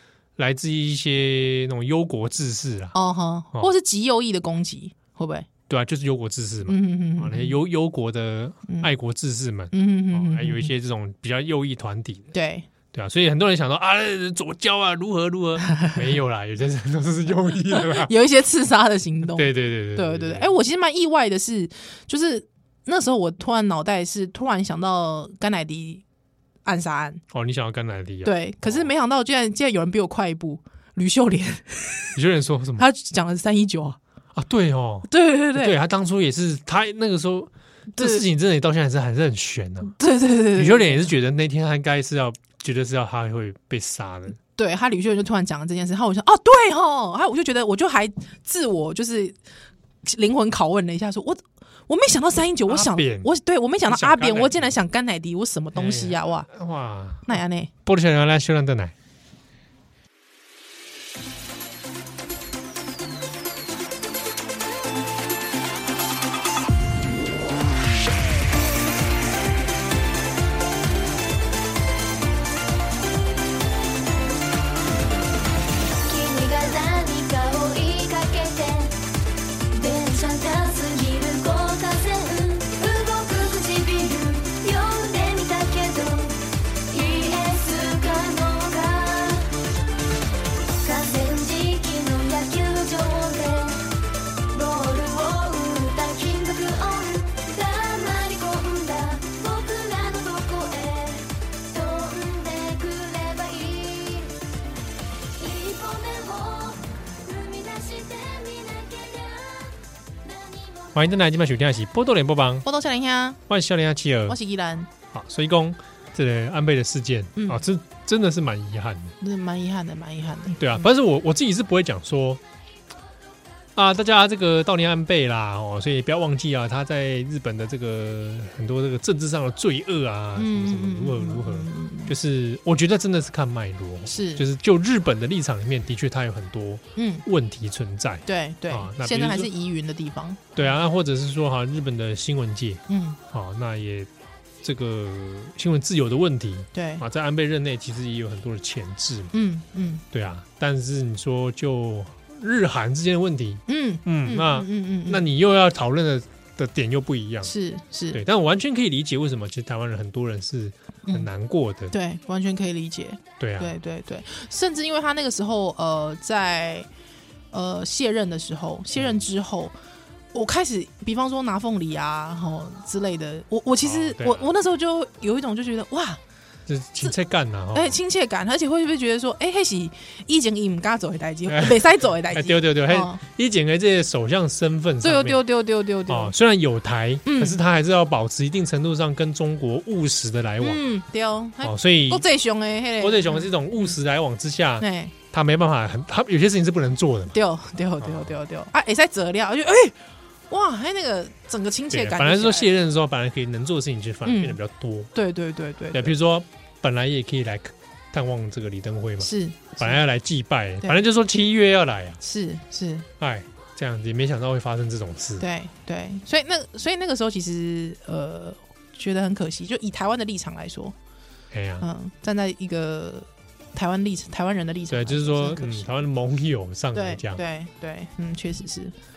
来自一些那种忧国志士啊，哦哈，哦或是极右翼的攻击，会不会？对啊，就是忧国志士嘛，嗯嗯啊，那些嗯忧忧国的爱国志士们，嗯哦嗯，还有一些这种比较右翼团体的，对，，对啊，所以很多人想说啊，左交啊，如何 如何，没有啦，有些人都是右翼 的啦有一些刺杀的行动，对对对对对对对。哎，我其实蛮意外的是，就是那时候我突然脑袋是突然想到甘乃迪暗杀案，哦，你想要甘乃迪啊？，对，可是没想到竟然竟然有人比我快一步。吕秀莲，嗯有些人说什么她讲的是三一九，啊？对哦，对对对对他当初也是，他那个时候这对事情真的也到现在还是还是很悬呢、啊。对对对对，吕秀莲也是觉得那天他应该是要，觉得是要他会被杀的，对他吕秀莲就突然讲了这件事，然后我就说哦对哦，然后我就觉得我就还自我就是灵魂拷问了一下，说我我没想到三一九，我阿想扁我对我没想到你想阿甘扁，乃我迪竟然想甘乃迪，我什么东西呀、哇，哇！那样呢？波多小牛来修炼的奶，君が何かを追いかけて電車が過ぎる交差点動く唇読んでみたけどイエスかノーか河川敷の野球場でボールを打ったキングオン黙り込んだ僕らのとこへ飛んでくればいい一歩目を踏み出してみなきゃ何も欢迎的奶今晚收听的是波多连播帮，波多笑莲香，欢迎笑脸阿企鹅我。是依兰，好，所以公这个安倍的事件嗯啊，这真的是蛮遗憾的，那蛮遗憾的，蛮遗憾的。对啊。但是我我自己是不会讲说啊，大家这个悼念安倍啦，哦，所以不要忘记啊，他在日本的这个很多这个政治上的罪恶啊，什么什么如何如何。嗯嗯就是我觉得真的是看脉络，啊是就是就日本的立场里面，的确它有很多嗯，问题存在，对对啊那，比如现在还说是疑云的地方，对啊，那或者是说哈，日本的新闻界嗯，啊，那也这个新闻自由的问题对，啊，在安倍任内其实也有很多的前置嘛，嗯嗯对啊，但是你说就日韩之间的问题，嗯嗯，嗯，那嗯嗯嗯，那你又要讨论的的点又不一样，是是对，但我完全可以理解为什么其实台湾人很多人是很嗯难过的，对，完全可以理解。对啊，对对对，甚至因为他那个时候呃，在呃卸任的时候，卸任之后，我开始比方说拿凤梨啊，然后之类的，我我其实、哦对啊我我那时候就有一种就觉得哇，这情切干啊哦呐，哈哎、，亲切感，而且会不会觉得说，哎、嘿是以前伊唔敢走 的代志，北塞走的代哎，志对，对对，还哦一剪开这些首相身份上丢面，丢丢丢丢哦丢，，虽然有台，嗯可是他还是要保持一定程度上跟中国务实的来往。嗯丢，啊哦，所以国最凶诶，嘿，郭在雄这种务实来往之下，哎他没办法，很他有些事情是不能做的嘛。丢哦丢丢丢丢，啊，哎塞折料，就哎、哇，还那个整个亲切对，啊感就起来了，本来是说卸任的时候，本来可以能做的事情就反而嗯变得比较多。对，对对对对，对，比如说本来也可以来探望这个李登辉嘛，是本来要来祭拜，对本来就说七月要来啊，是是，哎，这样子也没想到会发生这种事。对对，所以那所以那个时候其实呃，觉得很可惜。就以台湾的立场来说，哎呀，嗯，站在一个台湾立台湾人的立场对，来就是很说，可嗯，惜台湾的盟友上来对讲，对对，嗯，确实 是，